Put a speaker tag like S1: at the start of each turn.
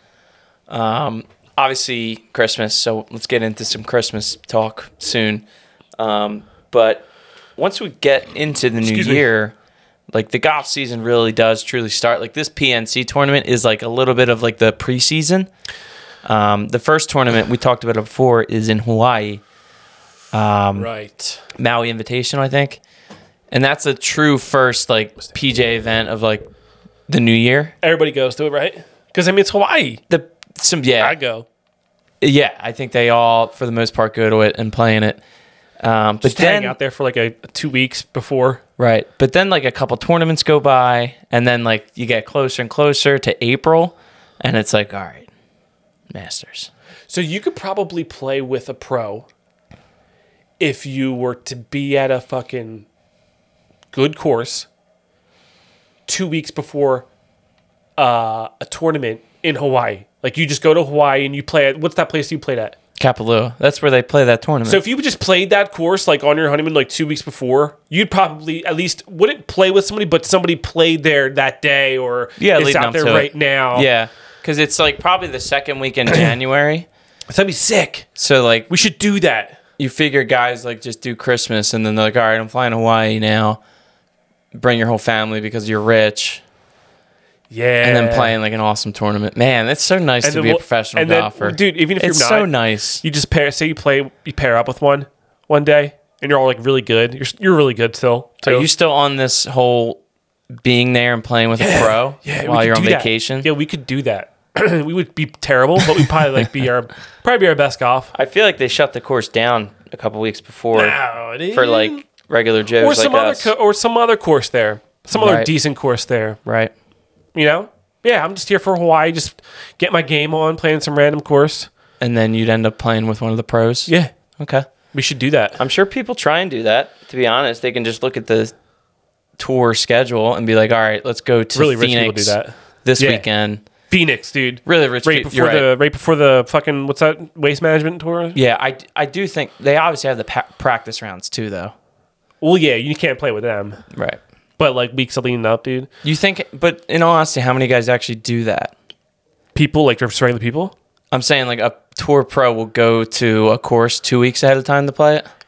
S1: um, obviously Christmas. So let's get into some Christmas talk soon. Um, but once we get into the
S2: Excuse
S1: new
S2: me.
S1: year, like the golf season really does truly start. Like this PNC tournament is like a little bit of like the preseason. Um, the first tournament we talked about it before is in Hawaii.
S2: Right.
S1: Maui Invitational, I think. And that's a true first like PJ event of like the new year.
S2: Everybody goes to it, right? Because, I mean, it's Hawaii.
S1: The some yeah.
S2: I go.
S1: yeah, I think they all for the most part go to it and play in it. Um, but
S2: Just
S1: then
S2: hang out there for like a two weeks before.
S1: right, but then like a couple tournaments go by and then like you get closer and closer to April and it's like all right. Masters.
S2: So you could probably play with a pro if you were to be at a fucking good course two weeks before uh, a tournament in Hawaii. Like you just go to Hawaii and you play at what's that place you played at?
S1: Kapalua. That's where they play that tournament.
S2: So if you just played that course like on your honeymoon like two weeks before, you'd probably at least wouldn't play with somebody, but somebody played there that day or
S1: yeah,
S2: it's
S1: leading
S2: out
S1: up
S2: there
S1: to it.
S2: right now.
S1: Yeah. Cause it's like probably the second week in January.
S2: that'd be sick.
S1: So like
S2: We should do that.
S1: you figure guys like just do Christmas and then they're like, all right, I'm flying to Hawaii now. Bring your whole family because you're rich,
S2: Yeah,
S1: and then playing like an awesome tournament. Man, it's so nice
S2: And
S1: to
S2: then
S1: be a
S2: we'll-
S1: professional
S2: and then,
S1: golfer,
S2: dude, even if you're
S1: it's
S2: not-
S1: so nice.
S2: you just pair say you play you pair up with one one day and you're all like really good you're, you're really good still
S1: Are
S2: too.
S1: you still on this whole being there and playing with a pro
S2: we
S1: while
S2: could
S1: you're on
S2: do that.
S1: vacation?
S2: yeah we could do that we would be terrible but we'd probably like be our probably be our best golf
S1: I feel like they shut the course down a couple weeks before for like regular Joes
S2: or some
S1: like
S2: other
S1: us.
S2: co- or some other course there some other
S1: Right.
S2: decent course there
S1: right.
S2: you know yeah i'm just here for hawaii just get my game on playing some random course
S1: And then you'd end up playing with one of the pros.
S2: yeah
S1: Okay.
S2: we should do that
S1: I'm sure people try and do that. To be honest, they can just look at the tour schedule and be like, "All right, let's go to
S2: really rich
S1: Phoenix
S2: people do that
S1: this
S2: Yeah.
S1: weekend."
S2: phoenix dude
S1: Really rich
S2: right
S1: people.
S2: before
S1: you're
S2: the
S1: right.
S2: right. before the fucking what's that waste management tour
S1: Yeah, I, I do think they obviously have the pa- practice rounds too, though.
S2: Well, yeah, you can't play with them,
S1: Right.
S2: but like weeks of leading up, dude.
S1: You think, but in all honesty, how many guys actually do that?
S2: People like just regular people.
S1: I'm saying like a tour pro will go to a course two weeks ahead of time to play it,